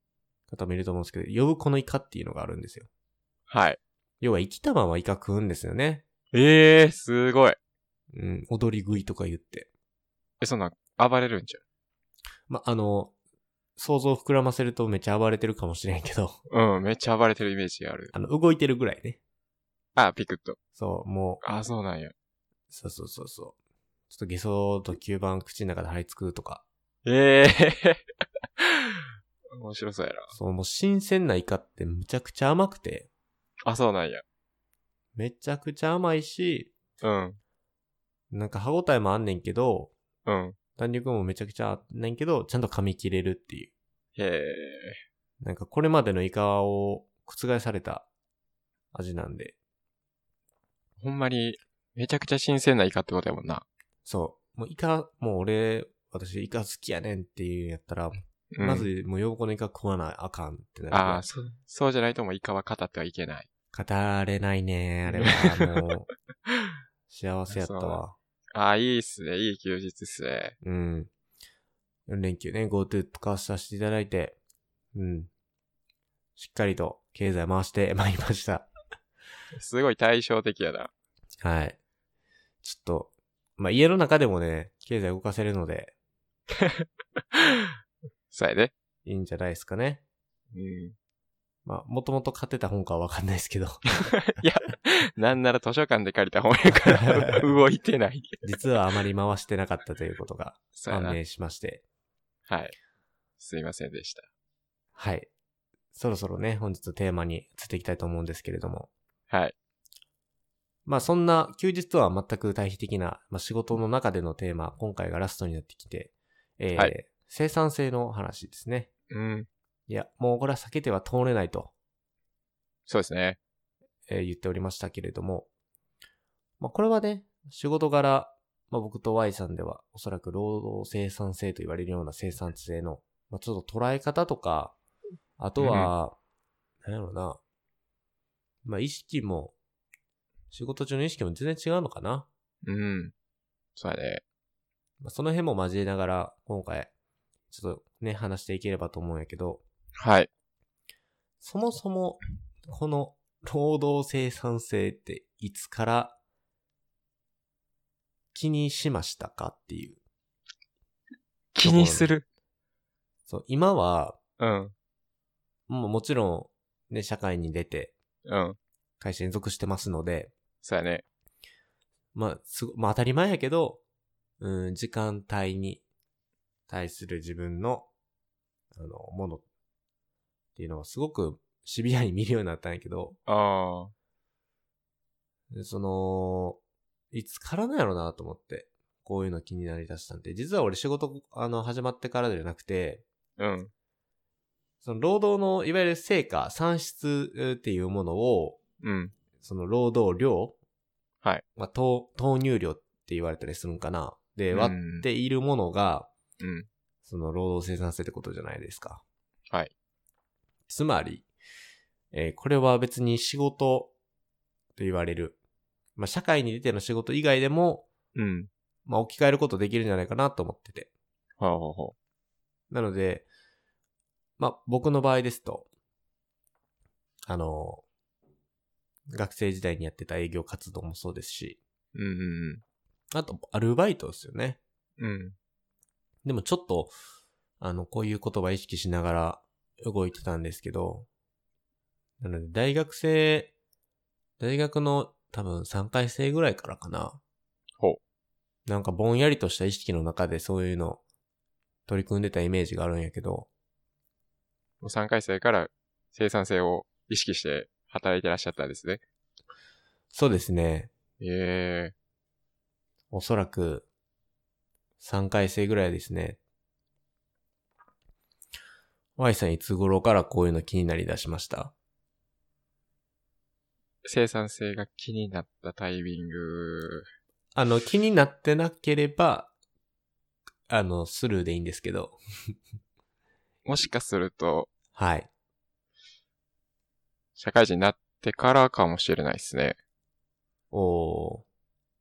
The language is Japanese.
方もいると思うんですけど、呼子のイカっていうのがあるんですよ。はい。要は生きたままイカ食うんですよね。えー、すごい。うん、踊り食いとか言って。え、そんなん、暴れるんじまあ、あの、想像を膨らませるとめっちゃ暴れてるかもしれんけど、 ゃん。うん、めっちゃ暴れてるイメージがある。あの、動いてるぐらいね。あ、ピクッと。そう、もう、あ、そうなんや。そうそうそうそう。ちょっとゲソと吸盤口の中で張り付くとか。ええー。 面白そうやな。そう、もう新鮮なイカってむちゃくちゃ甘くて、あ、そうなんや。めちゃくちゃ甘いし、うん。なんか歯応えもあんねんけど、うん。弾力もめちゃくちゃあんねんけど、ちゃんと噛み切れるっていへえ。う。なんかこれまでのイカを覆された味なんで、ほんまに、めちゃくちゃ新鮮なイカってことやもんな。そう。もうイカ、もう俺、私イカ好きやねんっていうんやったら、うん、ま、ずもう横のイカ食わなあかんってなるから。ああ、そ、そうじゃないともうイカは語ってはいけない。語れないね、あれは。もう、 幸せやったわ。ああ、いいっすね。いい休日っすね。うん。4連休ね、GoTo とかさせていただいて、うん。しっかりと経済回してまいりました。すごい対照的やな。はい。ちょっと、まあ、家の中でもね、経済動かせるので、そうやね。いいんじゃないですかね。うん。いまあ、もともと買ってた本かはわかんないですけど、 や、なんなら図書館で借りた本やから 動いてない。実はあまり回してなかったということがそうや判な。明しまして、はい。すいませんでした。はい。そろそろね、本日のテーマに移っていきたいと思うんですけれども、はい。まあそんな休日とは全く対比的な、まあ、仕事の中でのテーマ、今回がラストになってきて、えーは生産性の話ですね。うん。いや、もうこれは避けては通れないと、そうですね。えー言っておりましたけれども、まあこれはね、仕事柄、まあ僕と Y さんではおそらく労働生産性と言われるような生産性の、まあちょっと捉え方とか、あとは、なんやろうな、まあ意識も、仕事中の意識も全然違うのかな。うん。そうやね。まあ、その辺も交えながら、今回、ちょっとね、話していければと思うんやけど、はい。そもそも、この、労働生産性って、いつから、気にしましたかっていう。気にする。そう、今は、うん。もうもちろん、ね、社会に出て、うん。会社に属してますので、そうやね。まあ、すご、まあ当たり前やけど、うん、時間帯に対する自分の、あの、ものっていうのはすごくシビアに見るようになったんやけど、ああ。でその、いつからなんやろなと思って、こういうの気になりだしたんで、実は俺仕事、あの、始まってからじゃなくて、うん。その労働の、いわゆる成果、算出えーっていうものを、うん。その労働量はい。まあ、投投入量って言われたりするんかな。で、割っているものが、うん。その労働生産性ってことじゃないですか。はい。つまり、えーこれは別に仕事と言われるまあ、社会に出ての仕事以外でも、うん。まあ、置き換えることできるんじゃないかなと思ってて。はあ、はあはなので、まあ、僕の場合ですと、あの、学生時代にやってた営業活動もそうですし、あ、うんうんあと、アルバイトですよね。うん。うん。でもちょっと、あの、こういう言葉意識しながら動いてたんですけど、なので大学生、大学の多分3回生ぐらいからかな。ほうなんかぼんやりとした意識の中でそういうの取り組んでたイメージがあるんやけど、もう3回生から生産性を意識して働いてらっしゃったんですね。そうですね。ええおそらく3回生ぐらいですね。Y さんいつ頃からこういうの気になりだしました生産性が気になったタイミング。あの、気になってなければ、あの、スルーでいいんですけど。もしかすると、はい。社会人になってからかもしれないですね。おー。